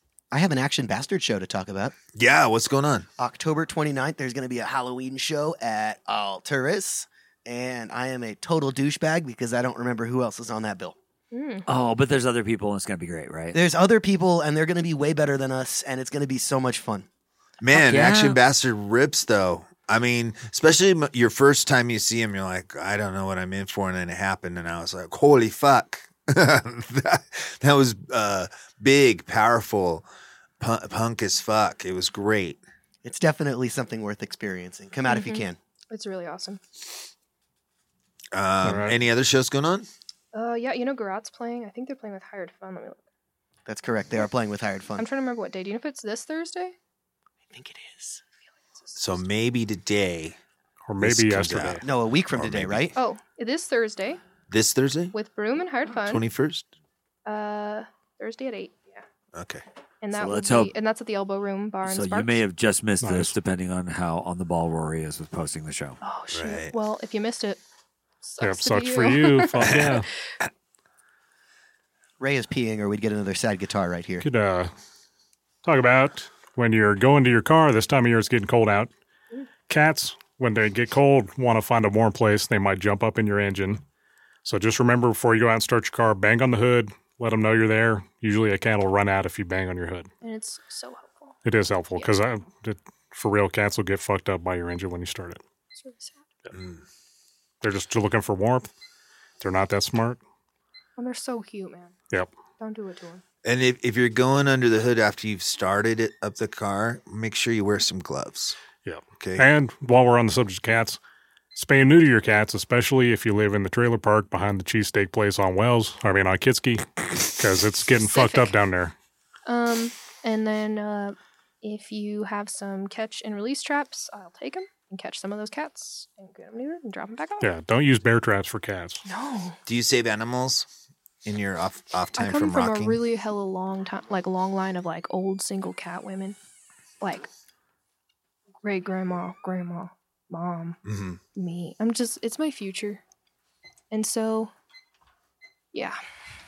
I have an action bastard show to talk about. yeah, what's going on? October 29th, there's going to be a Halloween show at Alturas. And I am a total douchebag because I don't remember who else is on that bill. Mm, Oh, but there's other people and it's gonna be great, right? There's other people, and they're going to be way better than us, and it's going to be so much fun. Man, yeah. Action Bastard rips though. I mean, especially m- your first time you see him, you're like, I don't know what I'm in for, and then it happened, and I was like, holy fuck, that, that was uh, big, powerful, punk, punk as fuck. It was great. It's definitely something worth experiencing. Come out if you Mhm. can. It's really awesome. Um, Any other shows going on? Uh, yeah, you know Garot's playing. I think they're playing with Hired Fun. Let me look. That's correct. They are playing with hired fun. I'm trying to remember what day. Do you know if it's this Thursday? So maybe today, or maybe this comes yesterday. out. No, a week from Or today, maybe right? Oh, this Thursday This Thursday, with Broom and Hired Fun. twenty first. Uh, Thursday at eight. Yeah, Okay. and So that let's will be, hope- and that's at the Elbow Room Bar and So Sparks. you may have just missed Nice. this depending on how on the ball Rory is with posting the show. Oh shoot! Right. Well, if you missed it, Yeah, sucks, to sucks be for you. Fuck yeah. Ray is peeing, or we'd get another sad guitar right here. could uh, talk about when you're going to your car this time of year it's getting cold out cats when they get cold want to find a warm place they might jump up in your engine so just remember before you go out and start your car bang on the hood let them know you're there usually a cat will run out if you bang on your hood and it's so helpful. it is helpful because i it, for real cats will get fucked up by your engine when you start it It's really sad. they're just looking for warmth they're not that smart And they're so cute, man. yep Don't do it to them. And if, if you're going under the hood after you've started it up the car, make sure you wear some gloves. Yep. Okay. And while we're on the subject of cats, spay and neuter your cats, especially if you live in the trailer park behind the cheesesteak place on Wells, I mean on Kitski, because it's getting fucked up down there. Um, and then uh, if you have some catch and release traps, I'll take them and catch some of those cats and get them neutered and drop them back off. Yeah, don't use bear traps for cats. No, Do you save animals in your off off I time come from, from, rocking? a really hella long time, like long line of like old single cat women, like great grandma, grandma, mom, hmm me. I'm just it's my future, and so yeah,